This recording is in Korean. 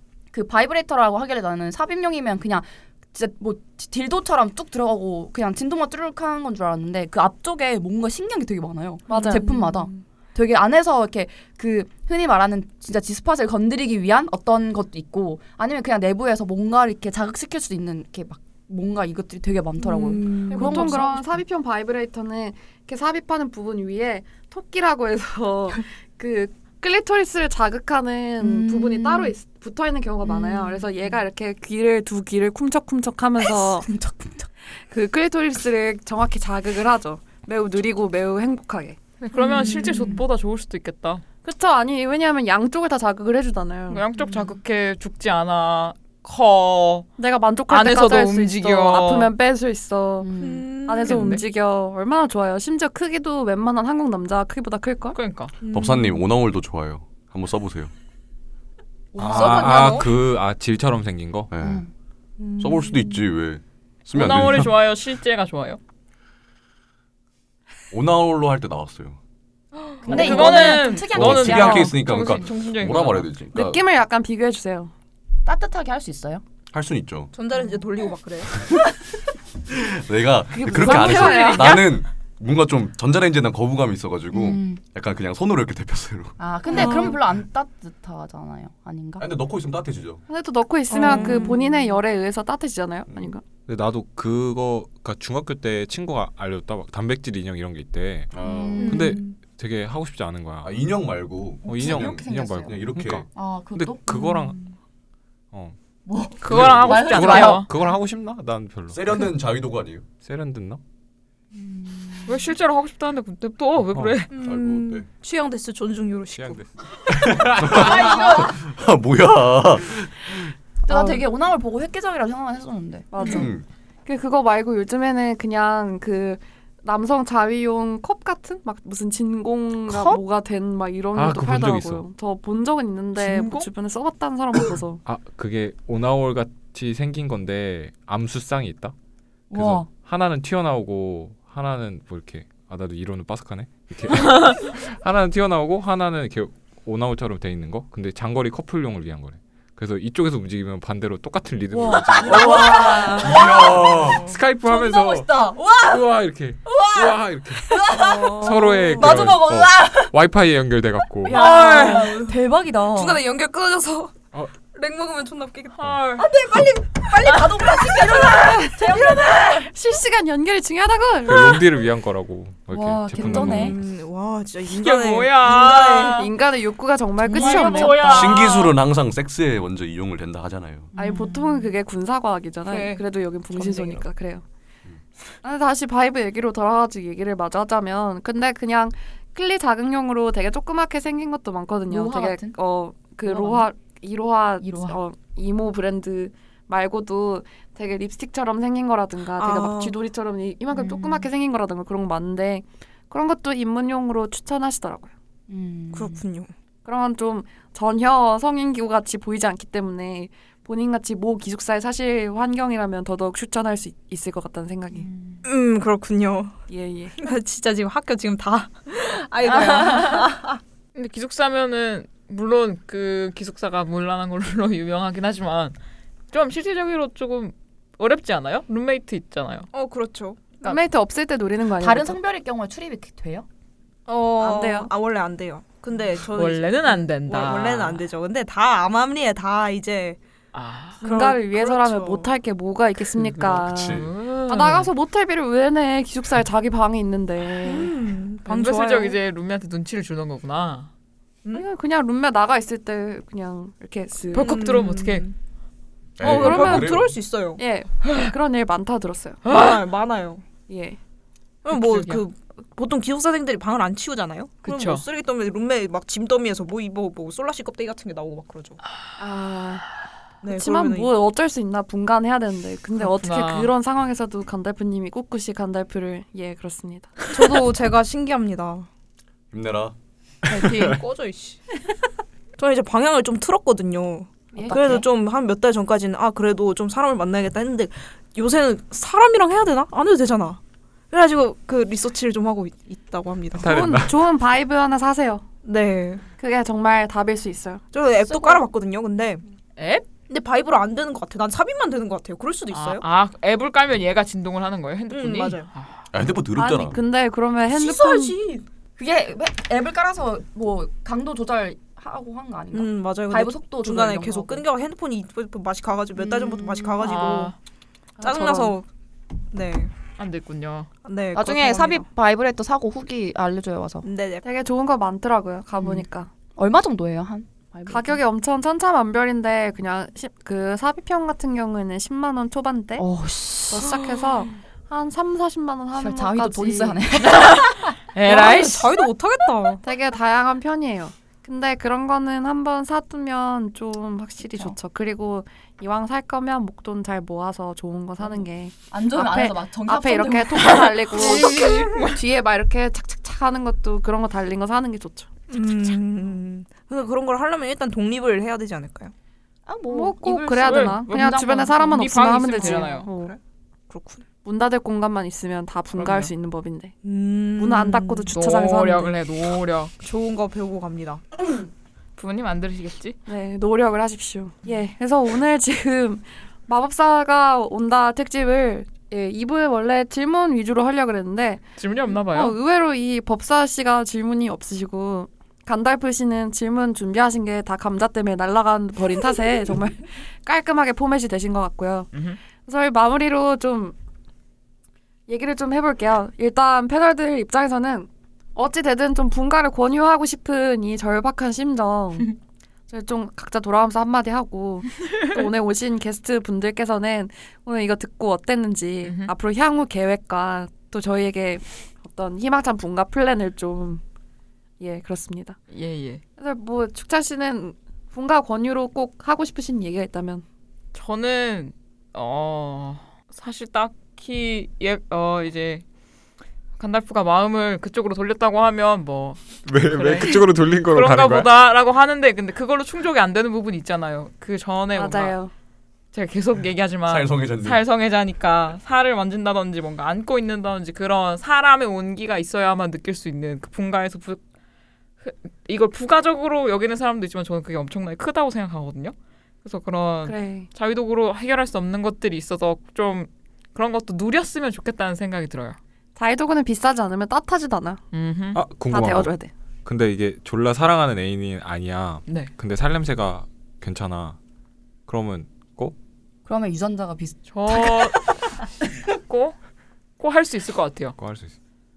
그 바이브레이터라고 하길래 나는 삽입용이면 그냥 진짜 뭐 디- 딜도처럼 쭉 들어가고 그냥 진동만 뚜룩한 건 줄 알았는데 그 앞쪽에 뭔가 신기한 게 되게 많아요. 음. 맞아요. 제품마다 되게 안에서 이렇게 그 흔히 말하는 진짜 지스팟을 건드리기 위한 어떤 것도 있고 아니면 그냥 내부에서 뭔가 이렇게 자극시킬 수도 있는 이렇게 막 뭔가 이것들이 되게 많더라고요. 음, 네, 그런 보통 거 그런 사고 삽입형 바이브레이터는 이렇게 삽입하는 부분 위에 토끼라고 해서 그 클리토리스를 자극하는 음. 부분이 따로 붙어 있는 경우가 많아요. 음. 그래서 얘가 이렇게 귀를 두 귀를 쿰척쿰척하면서 쿵짝쿵짝. 그 클리토리스를 정확히 자극을 하죠. 매우 느리고 매우 행복하게. 그러면 실제 젖보다 좋을 수도 있겠다. 그러니까 그쵸? 아니 왜냐하면 양쪽을 다 자극을 해주잖아요. 양쪽 자극해 죽지 않아 커. 내가 만족할 안에서도 때까지 할수 움직여. 있어. 아프면 뺄 수 있어. 음. 아, 네, 안에서 네. 근데. 움직여. 얼마나 좋아요. 심지어 크기도 웬만한 한국 남자 크기보다 클걸? 그러니까 음. 법사님 오나홀도 좋아요. 한번 써보세요. 아그 아 질처럼 생긴 거. 예. 음. 써볼 수도 있지 왜? 쓰면 안 오나홀이 되니까. 좋아요. 실제가 좋아요. 오나홀로 할 때 나왔어요. 근데 어, 이거는 좀 특이한 너무 케이스야. 특이한 케이스니까 그러니까 정신적인 뭐라 거잖아. 말해야 되지? 그러니까 느낌을 약간 비교해 주세요. 따뜻하게 할 수 있어요. 할 수는 있죠. 전자레인지 돌리고 막 그래요. 내가 그게 무슨 그렇게 안 해서 상관이야? 나는 뭔가 좀 전자레인지에 난 거부감이 있어가지고 음. 약간 그냥 손으로 이렇게 대표스로. 아 근데 그럼 별로 안 따뜻하잖아요. 아닌가? 근데 넣고 있으면 따뜻해지죠. 근데 또 넣고 있으면 그 본인의 열에 의해서 따뜻해지잖아요. 아닌가? 근데 나도 그거 그러니까 중학교 때 친구가 알려줬다 막 단백질 인형 이런 게 있대. 아, 근데 되게 하고 싶지 않은 거야. 아 인형 말고 어, 인형 이렇게 인형 음. 생겼어요. 말고 그냥 이렇게. 그러니까. 아 근데 그것도? 그거랑 어 그거랑 하고 싶지 말하지 않아요. 마요. 그거랑 하고 싶나? 난 별로. 세련된 자위도가 아니에요? 세련됐나? 왜 실제로 하고 싶다는데 근데 어, 또 어. 왜 그래? 아이고 네. 음. 취향 데스 존중 요로시고. 취향대. 아 뭐야? 근데 나 아우. 되게 오나홀 보고 획기적이라고 생각만 했었는데. 맞아. 음. 그 그거 말고 요즘에는 그냥 그 남성 자위용 컵 같은 막 무슨 진공가 컵? 뭐가 된 막 이런 아, 것도 그거 본적 팔더라고요. 저 본 적은 있는데 뭐 진공? 주변에 써봤다는 사람 없어서. 아 그게 오나홀 같이 생긴 건데 암수쌍이 있다. 그래서 와. 하나는 튀어나오고 하나는 뭐 이렇게 아 나도 이론은 빠삭하네. 이렇게 하나는 튀어나오고 하나는 이렇게 오나홀처럼 돼 있는 거. 근데 장거리 커플용을 위한 거래. 그래서 이쪽에서 움직이면 반대로 똑같은 리듬으로 움직이고 이야. 스카이프 하면서 멋있다. 우와 이렇게 우와, 이렇게 서로의 그런, 마주보고 어, 와이파이에 연결돼 갖고 야 대박이다. 중간에 연결 끊어져서 어. 렉 먹으면 존나 웃기겠다. 헐. 실시간 연결이 중요하다고. 그 롱디를 위한 거라고 뭐 이렇게 와, 제품 괜찮네. 음. 나오고. 음, 와 진짜 이게 인간의 뭐야? 인간의 욕구가 아. 정말 그렇죠. 끝이 이게 없네. 뭐야? 아. 신기술은 항상 섹스에 먼저 이용을 된다 하잖아요. 음. 아니 보통은 그게 군사과학이잖아요. 네. 그래. 그래도 여긴 봉신소니까 그래요. 아, 다시 바이브 얘기로 돌아가서 얘기를 마저 하자면 근데 그냥 클리 자극용으로 되게 조그맣게 생긴 것도 많거든요. 로하 되게 같은? 어그 로하 로하 이로하, 이로하. 어 이모 브랜드 말고도 되게 립스틱처럼 생긴 거라든가 되게 아. 막 쥐도리처럼 이- 이만큼 음. 조그맣게 생긴 거라든가 그런 거 많은데 그런 것도 입문용으로 추천하시더라고요. 음. 그렇군요. 그러면 좀 전혀 성인기구 같이 보이지 않기 때문에 본인같이 모 기숙사의 사실 환경이라면 더더욱 추천할 수 있- 있을 것 같다는 생각이 음 그렇군요. 예예 나 진짜 지금 학교 지금 다 아이고야. 근데 기숙사면은 물론 그 기숙사가 물란한 걸로 유명하긴 하지만 좀 실질적으로 조금 어렵지 않아요? 룸메이트 있잖아요. 어 그렇죠. 룸메이트 없을 때 노리는 거 아니에요? 그렇죠. 다른 성별일 경우에 출입이 그 돼요? 어, 안 돼요? 아 원래 안 돼요. 근데 저는 원래는 안 어, 원- 된다. 원래는 안 되죠. 근데 다 암암리에 다 이제 아. 분가를 위해서라면 그렇죠. 못할 게 뭐가 있겠습니까? 네. 그치. 음. 아, 나가서 모텔비를 왜 내? 기숙사에 자기 방이 음. 있는데 방 은근슬쩍 좋아요. 음, 이제 룸메한테 눈치를 주는 거구나. 그냥- 그냥 룸메 나가 있을 때 그냥 이렇게 쓱 벌컥 들어오면 어떡해. 어, 그러면 그래요. 음. 들어올 수 있어요. 예 그런 일 많다 들었어요 많아요. 많아요. 예 그럼 뭐 기적이야. 그 보통 기숙사생들이 방을 안 치우잖아요. 그럼 그쵸. 뭐 쓰레기 더미 룸메 막짐 더미에서 뭐 입어 뭐 솔라시 껍데기 같은 게 나오고 막 그러죠. 아, 네, 하지만 그러면은 뭐 어쩔 수 있나 분간해야 되는데 근데 그렇구나. 어떻게 그런 상황에서도 간달프님이 꿋꿋이 간달프를 예 그렇습니다 저도 제가 신기합니다. 힘내라. 파이팅. 꺼져 이씨. 저는 이제 방향을 좀 틀었거든요. 예. 아, 그래도 좀 한 몇 달 전까지는 아 그래도 좀 사람을 만나야겠다 했는데 요새는 사람이랑 해야 되나? 안 해도 되잖아. 그래가지고 그 리서치를 좀 하고 있, 있다고 합니다. 좋은, 좋은 바이브 하나 사세요. 네. 그게 정말 답일 수 있어요. 저 앱도 깔아봤거든요. 근데 앱? 근데 바이브로 안 되는 것 같아. 난 삽입만 되는 것 같아요. 그럴 수도 있어요. 아, 아, 앱을 깔면 얘가 진동을 하는 거예요 음, 핸드폰이? 맞아요. 아, 야, 핸드폰 더럽잖아. 아니 근데 그러면 핸드폰 씻어야지. 그게 앱을 깔아서 뭐 강도 조절하고 한 거 아닌가? 음 맞아요. 근데 바이브 속도 조절 중간에 이런 거 계속 하고. 끊겨 핸드폰이 맛이 가가지고 몇 달 전부터 맛이 가가지고 아, 짜증나서 네. 안 됐군요. 네. 나중에 그렇다고 합니다. 삽입 바이브레이터 사고 후기 알려줘요 와서 네네. 되게 좋은 거 많더라고요. 가보니까. 얼마 정도예요 한? 바이브레이터? 가격이 엄청 천차만별인데 그냥 시, 그 삽입형 같은 경우에는 10만 원 초반대 로 어씨 아, 시작해서 한 3, 40만 원 하는 자위도 것까지 돈 있어야 하네. 네, 에라이 씨. 자유도 못하겠다. 되게 다양한 편이에요. 근데 그런 거는 한번 사두면 좀 확실히 그쵸. 좋죠. 그리고 이왕 살 거면 목돈 잘 모아서 좋은 거 사는 게 안 좋으면 앞에- 안 해서 막 정답 앞에 이렇게 톡 달리고 뒤에 막 이렇게 착착착 하는 것도 그런 거 달린 거 사는 게 좋죠. 음. 그래서 그런 걸 하려면 일단 독립을 해야 되지 않을까요? 뭐 꼭 아, 입을 그래야 쓰고 되나? 왜 그냥 문장 주변에 보면 사람만 우리 없으면 방이 하면 있으면 되지. 되잖아요. 어. 그렇군. 문 닫을 공간만 있으면 다 분가할 그럼요. 수 있는 법인데 음. 문 안 닫고도 주차장에서 하는데. 노력을 해 노력. 좋은 거 배우고 갑니다. 부모님 안 들으시겠지? 네 노력을 하십시오. 예 그래서 오늘 지금 마법사가 온다 특집을 예, 2부에 원래 질문 위주로 하려고 그랬는데 질문이 없나 어, 봐요. 의외로 이 법사 씨가 질문이 없으시고 간달프 씨는 질문 준비하신 게 다 감자 때문에 날아간 버린 탓에 정말 깔끔하게 포맷이 되신 것 같고요. 음흠. 저희 마무리로 좀 얘기를 좀 해볼게요. 일단 패널들 입장에서는 어찌 되든 좀 분가를 권유하고 싶은 이 절박한 심정. 저희 좀 각자 돌아오면서 한마디 하고 또 오늘 오신 게스트 분들께서는 오늘 이거 듣고 어땠는지 음흠. 앞으로 향후 계획과 또 저희에게 어떤 희망찬 분가 플랜을 좀 예 그렇습니다. 예예. 그래서 뭐 축찬 씨는 분가 권유로 꼭 하고 싶으신 얘기가 있다면 저는 어 사실 딱히 예어 이제 간달프가 마음을 그쪽으로 돌렸다고 하면 뭐 왜, 왜 그래. 그쪽으로 돌린 걸로 그런가 가는 거야? 보다라고 하는데 근데 그걸로 충족이 안 되는 부분이 있잖아요. 그 네, 전에 뭔가 맞아요. 제가 계속 얘기하지만 살성해졌네. 살성애자니까 살을 만진다든지 뭔가 안고 있는다든지 그런 사람의 온기가 있어야만 느낄 수 있는 그 분가에서 부, 흐- 이걸 부가적으로 여기는 사람도 있지만 저는 그게 엄청나게 크다고 생각하거든요. 그래서 음. 그런 그래 자위도구로 해결할 수 없는 것들이 있어서 좀 그런 것도 누렸으면 좋겠다는 생각이 들어요. 자이도구는 비싸지 않으면 따뜻하지도 않아. 음. 아 다 궁금한 거. 데워줘야 돼. 근데 이게 졸라 사랑하는 애인이 아니야. 네. 근데 살냄새가 괜찮아. 그러면 그러면 유전자가 비슷. 저꼭 꼭 할 수 있을 것 같아요. 그거 할 수 있어.